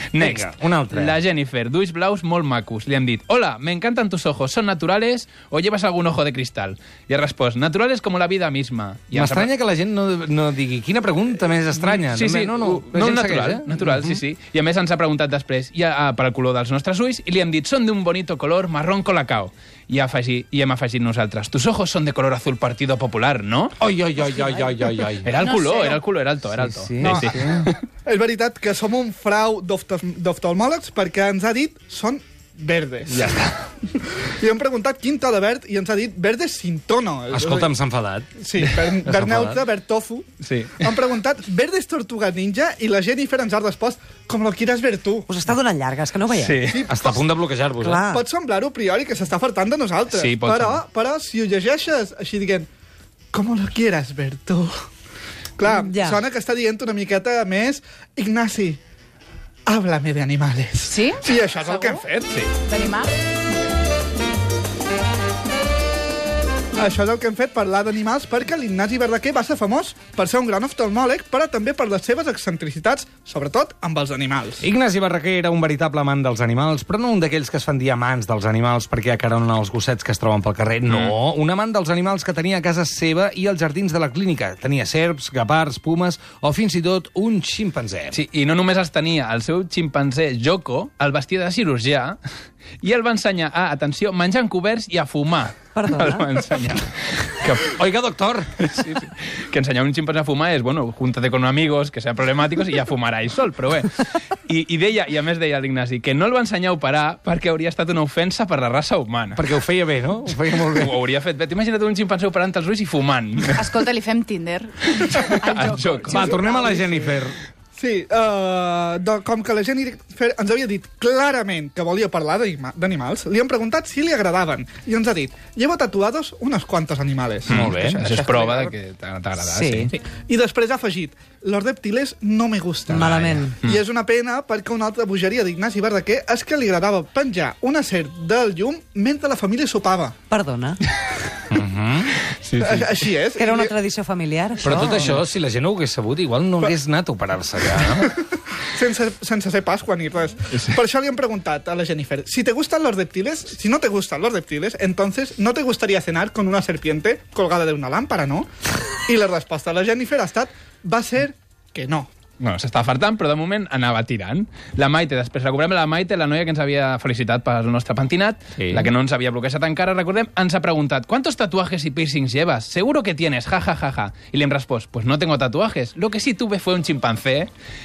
Next. Vinga, un altre. La Jennifer, d'ulls blaus molt macos. Li han dit, hola, me encantan tus ojos, ¿son naturales o llevas algún ojo de cristal? I ha respost, naturales como la vida misma. I ens ha- M'estranya que la gent no, no digui quina pregunta més estranya. Sí, sí, no, no, no, la no gent natural, segueix, eh? natural, sí, sí. I a més ens ha preguntat després i a, a, per el color dels nostres ulls i li hem dit són d'un bonito color marrón colacao. I, ha afegit, I hem afegit nosaltres, tus ojos son de color azul partido popular, no? Ai, ai, ai, ai, ai, ai, ai. Era el No color, sé. era el color, era el to, era el to. Sí, No, sí. sí. És veritat que som un frau d'oftal- d'oftalmòlegs perquè ens ha dit són verdes. Ja està. I hem preguntat quin to de verd i ens ha dit verdes sin tono. Escolta'm, s'ha enfadat. Sí, verd, verd neutre, verd tofu. Sí. Han preguntat verdes tortuga ninja i la Jennifer ens ha respost com lo quieras ver tu. Us està donant llargues, que no ho veieu? Sí. Està a punt de bloquejar-vos, eh? Clar. Pot semblar-ho a priori que s'està fartant de nosaltres. Sí, pot però, semblar. però si ho llegeixes així dient com lo quieras ver tu... Clar, Ja. sona que està dient una miqueta més Ignasi, háblame de animales. Sí? I això és el que hem fet. Sí. D'animar? Això és el que hem fet parlar d'animals perquè l'Ignasi Verdaguer va ser famós per ser un gran oftalmòleg, però també per les seves excentricitats, sobretot amb els animals. Ignasi Barraquer era un veritable amant dels animals, però no un d'aquells que es fan dir amants dels animals perquè acaronen els gossets que es troben pel carrer. No, un amant dels animals que tenia a casa seva i als jardins de la clínica. Tenia serps, gapards, pumes o fins i tot un ximpanzé. Sí, i no només els tenia, el seu ximpanzé Joko el vestia de cirurgià i el va ensenyar a, atenció, menjar en coberts i a fumar. Perdona? El va ensenyar. Que, Oiga, doctor! sí, sí. que ensenyar un ximpanzé a fumar és, bueno, júntate con amigos que sean problemàticos i ja fumarais sol, però bé. I, i deia, i a més deia l'Ignasi, que no el va ensenyar a operar perquè hauria estat una ofensa per la raça humana. Perquè ho feia bé, no? Ho feia molt bé. Ho hauria fet bé. T'imagina't un ximpanzé operant els ulls i fumant. Escolta, li fem Tinder. El joc. Va, tornem a la Jennifer. Sí, uh, doncs, com que la Jennifer ens havia dit clarament que volia parlar d'anima- d'animals, li han preguntat si li agradaven i ens ha dit, llevo tatuados unos cuantos animales. Mm. Molt bé, això, és prova de clar. que t'ha t'ha agradat. Sí. Sí. sí. I després ha afegit, los reptiles no me gustan. Malament. I és una pena perquè una altra bogeria d'Ignasi Verdaguer és que li agradava penjar una serp del llum mentre la família sopava. Perdona, Sí, sí. Així és. que era una tradició familiar, això. Però tot això, si la gent ho hagués sabut, igual no hagués anat a operar-se allà, no? sense, sense ser Pasqua ni res. Per això li han preguntat a la Jennifer, si te gustan los reptiles, si no te gustan los reptiles, entonces no te gustaría cenar con una serpiente colgada de una lámpara, ¿no? I la resposta de la Jennifer ha estat, va ser que no. No, s'està fartant, però de moment anava tirant. La Maite, després recuperem la Maite, la noia que ens havia felicitat pel nostre pentinat, sí. Sí. la que no ens havia bloquejat encara, recordem, ens ha preguntat ¿Cuántos tatuajes y piercings llevas? Seguro que tienes, ja, ja, ja, ja. I li hem respost, pues no tengo tatuajes. Lo que sí tuve fue un chimpancé.